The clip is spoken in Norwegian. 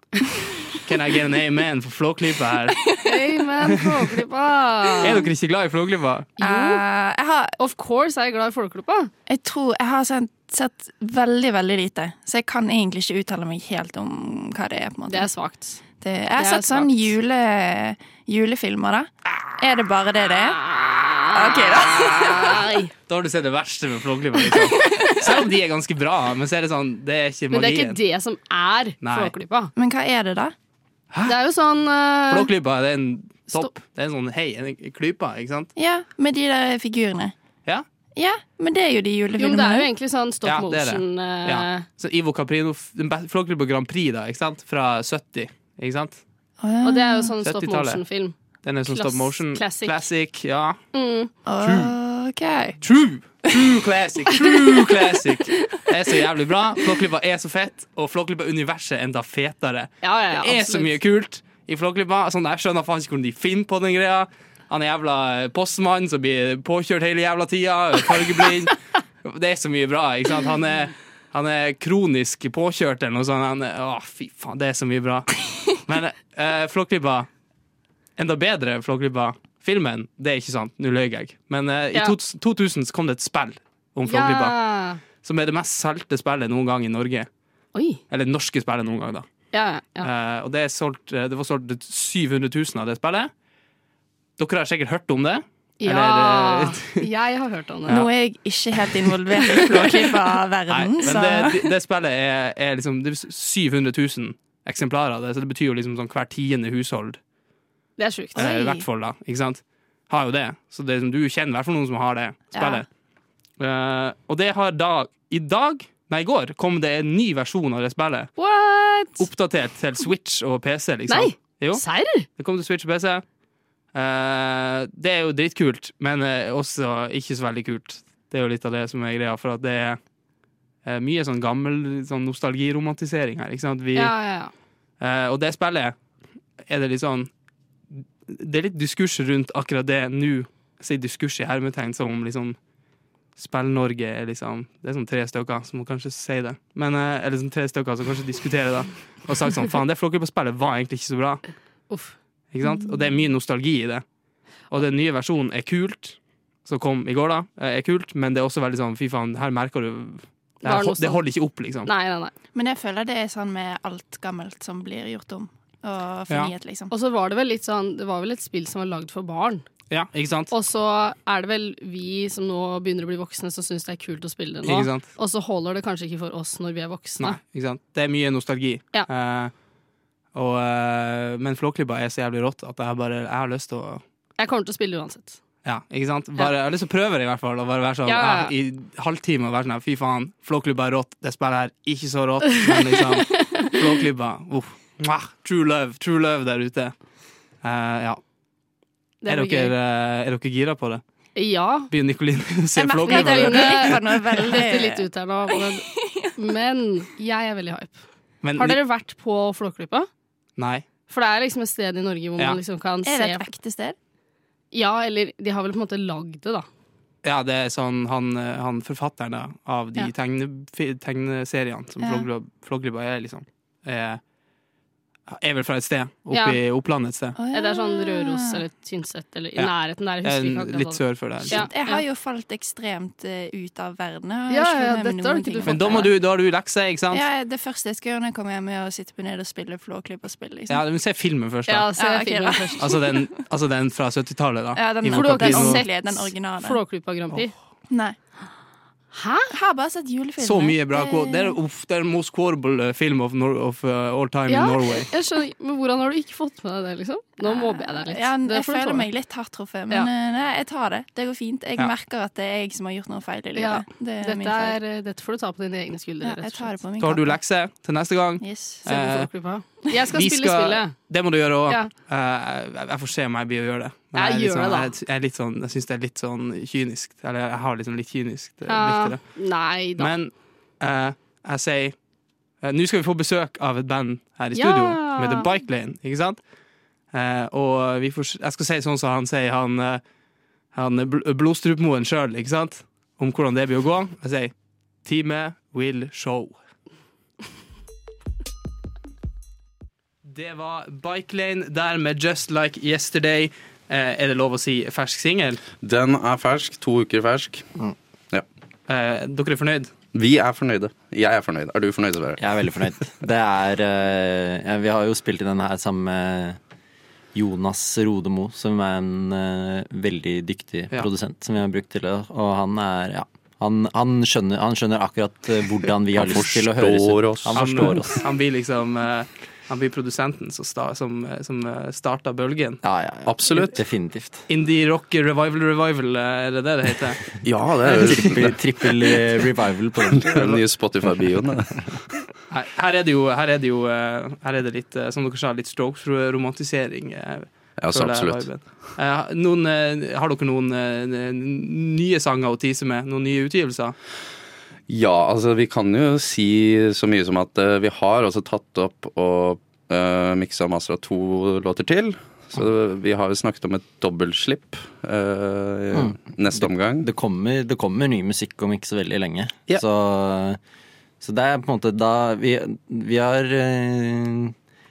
Can I get an amen for Flåklypa her? Amen, Flåklypa! Er dere ikke glad i Flåklypa? Jo. har, Of course er jeg glad i Flåklypa. jeg tror jeg har sett, sett veldig, veldig lite, så jeg kan egentlig ikke uttale meg helt om hva det er. på en måte. Det er svakt. Det, jeg har det sett sånn jule, julefilmer, da. Er det bare det det er? Ok, da. Da har du sett det verste med Flåklypa. Liksom. Selv om de er ganske bra, men så er det sånn Det er ikke Men det er ikke det som er. Flåklypa. Men hva er det, da? Det er jo sånn uh, Flåklypa det er en topp. Det er en sånn hei, en klype, ikke sant? Ja, med de der figurene. Ja. Ja, men det er jo de Jo, men det er jo egentlig sånn stop Ja, det er det. motion eh, Ja. Så Ivo Caprino, Flåklypa Grand Prix, da, ikke sant? Fra 70, ikke sant? Oh, ja. Og det er jo sånn stop motion-film. Den er sånn Klass- stop motion. classic. ja. Mm. OK. True! True classic! True classic! Det er så jævlig bra. Flåklypa er så fett, og Flåklypa-universet er enda fetere. Ja, ja, ja, Det er så mye kult i Flåklypa. Sånn, jeg skjønner faen ikke hvordan de finner på den greia. Han er jævla postmann som blir påkjørt hele jævla tida. Fargeblind. Det er så mye bra. ikke sant? Han er, han er kronisk påkjørt eller noe sånt. Han er, å, fy faen, det er så mye bra. Men eh, Flåklypa Enda bedre Flåklypa. Filmen, det er ikke sant. Nå løy jeg. Men eh, i Ja. 2000 så kom det et spill om Flåklypa. Ja. Som er det mest solgte spillet noen gang i Norge. Oi. Eller det norske spillet noen gang, da. Ja, ja, ja. Eh, og det, er solgt, eh, det var solgt 700 000 av det spillet. Dere har sikkert hørt om det. ja. Eller, eh, Jeg har hørt om det. Nå er jeg ikke helt involvert i Flåklypa-verden, men så det, det spillet er, er liksom det er 700 000 eksemplarer av det, så det betyr jo liksom sånn hver tiende hushold. Det er sjukt. eh, I hvert fall, da. Ikke sant? Har jo det. Så det du kjenner i hvert fall noen som har det spillet. Eh, og det har da I dag, nei i går, kom det en ny versjon av det spillet. What? Oppdatert til Switch og PC, liksom. Nei! Serr? Det kom til Switch og PC. Eh, det er jo dritkult, men også ikke så veldig kult. Det er jo litt av det som er greia, for at det er mye sånn gammel sånn nostalgiromantisering her. Ikke sant? Vi, Ja, ja, ja. eh, og det spillet er det litt sånn Det er litt diskurs rundt akkurat det nå. Jeg sier diskurs i hermetegn som om liksom Spill-Norge er liksom Det er sånn tre stykker som må kanskje si det. Men, eh, eller sånn tre stykker som kanskje diskuterer det. Og sagt sånn Faen, det Flåklypa-spillet var egentlig ikke så bra. Uff. Ikke sant? Og det er mye nostalgi i det. Og den nye versjonen er kult, som kom i går, da. eh, Er kult, men det er også veldig sånn fy faen, her merker du Det, her, det holder ikke opp, liksom. Nei, nei, nei. Men jeg føler det er sånn med alt gammelt som blir gjort om. Og fornyet, liksom. Og så var det vel litt sånn Det var vel et spill som var lagd for barn. Ja, ikke sant? Og så er det vel vi som nå begynner å bli voksne, som syns det er kult å spille det Ikke nå. sant? Og så holder det kanskje ikke for oss når vi er voksne. Nei, ikke sant? Det er mye nostalgi. Ja. Uh, og, uh, men Flåklypa er så jævlig rått at jeg, bare, jeg har lyst til å Jeg kommer til å spille uansett. ja, ikke sant? Bare, Jeg har lyst til å prøve det, i hvert fall. Og bare være sånn, Ja, ja, ja. ja, I halvtime og være sånn fy faen, Flåklypa er rått. Det spillet her ikke så rått, men liksom Flåklypa, uff. True love, true love der ute. Uh, ja. Det Er dere, eh, er dere gira på det? Ja. Begynner Nikoline se litt ut her nå, men, men jeg er veldig hype. Men, Har dere vært på Flåklypa? Nei. For det er liksom et sted i Norge hvor Ja. man liksom kan Er det et ekte sted? Ja, eller de har vel på en måte lagd det, da. Ja, det er sånn han, eh, han forfatteren av de Ja. tegne, tegneseriene som Ja. Flåklypa er, liksom. Er, er vel fra et sted. Oppe Ja. i Oppland et sted. Oh, ja. Det er sånn Røros eller Tynset eller i Ja. nærheten der. Jeg husker ikke litt sør for der. Ja. Jeg har jo falt ekstremt eh, ut av verden. Ja, ja, dette har du ikke du Men da, må du, da har du lekser, ikke sant? Ja, det første jeg skal gjøre når jeg kommer hjem, er å sitte på ned og spille Flåklypa-spill. Liksom. Ja, du må se filmen først, da. Ja, se Ja, ok, filmen da. først. Altså, den, altså den fra 70-tallet, da. Ja, den, den den originale. Flåklypa Grand Prix. Nei. Hæ? Har bare sett julefilmer. Så mye bra. Det- Det er, uff, det er most quotable film of, of uh, all time Ja. in Norway. Jeg skjønner, men Hvordan har du ikke fått med deg det, liksom? Nå mobber jeg deg litt. Ja, Det jeg føler meg litt hardt truffet, men Ja. eh, nei, jeg tar det. Det går fint. Jeg Ja. merker at det er jeg som har gjort noe feil i livet. Ja, Det er min Dette, feil. er, eh, dette får du ta på dine egne skuldre. Ja, rett og jeg tar har du lekse til neste gang. Yes. Eh, Jeg skal spille skal- spillet. Det må du gjøre òg. Ja. jeg, jeg får se om jeg blir å gjøre det. Men jeg, jeg, sånn, det jeg, jeg, sånn, jeg syns det er litt sånn kynisk. Eller jeg har liksom litt kynisk eh, Ja. til det. Nei da. Men uh, jeg sier uh, Nå skal vi få besøk av et band her i Ja. studio som heter Bike Lane, ikke sant? Eh, og vi får, jeg skal si sånn som han sier, han, eh, han bl Blodstrupmoen sjøl, ikke sant? Om hvordan det blir å gå. Jeg sier Time will show. Det var Bike Lane der med Just Like Yesterday. Eh, er det lov å si fersk singel? Den er fersk. To uker fersk. Eh, dere er fornøyd? Vi er fornøyde. Jeg er fornøyd. Er du fornøyd? Sverre? Jeg er veldig fornøyd. Det er eh, ja, Vi har jo spilt i denne her sammen med Jonas Rodemo, som er en uh, veldig dyktig Ja. produsent som vi har brukt til det. Og han er ja. Han, han, skjønner, han skjønner akkurat eh, hvordan vi har lyst til å høres ut. Han forstår oss. Han blir liksom eh, han blir produsenten som, sta, som, eh, som starta bølgen. Ja, ja, ja. Absolutt. Definitivt. Indie rock revival revival, eh, er det det det heter? Ja, det er jo Trippel, trippel eh, revival på den. den nye Spotify-bioen. Her, her er det jo, her er det, jo eh, her er det litt, eh, som dere sa, litt Strokes-romantisering. eh, Ja, så absolutt. viben. Eh, Noen, eh, har dere noen eh, nye sanger å tise med? Noen nye utgivelser? Ja, altså vi kan jo si så mye som at uh, vi har også tatt opp og uh, miksa og mastra to låter til. Så vi har jo snakket om et dobbeltslipp uh, Mm. neste omgang. Det kommer, det kommer ny musikk om ikke så veldig lenge. Yeah. Så, så det er på en måte da Vi, vi har uh,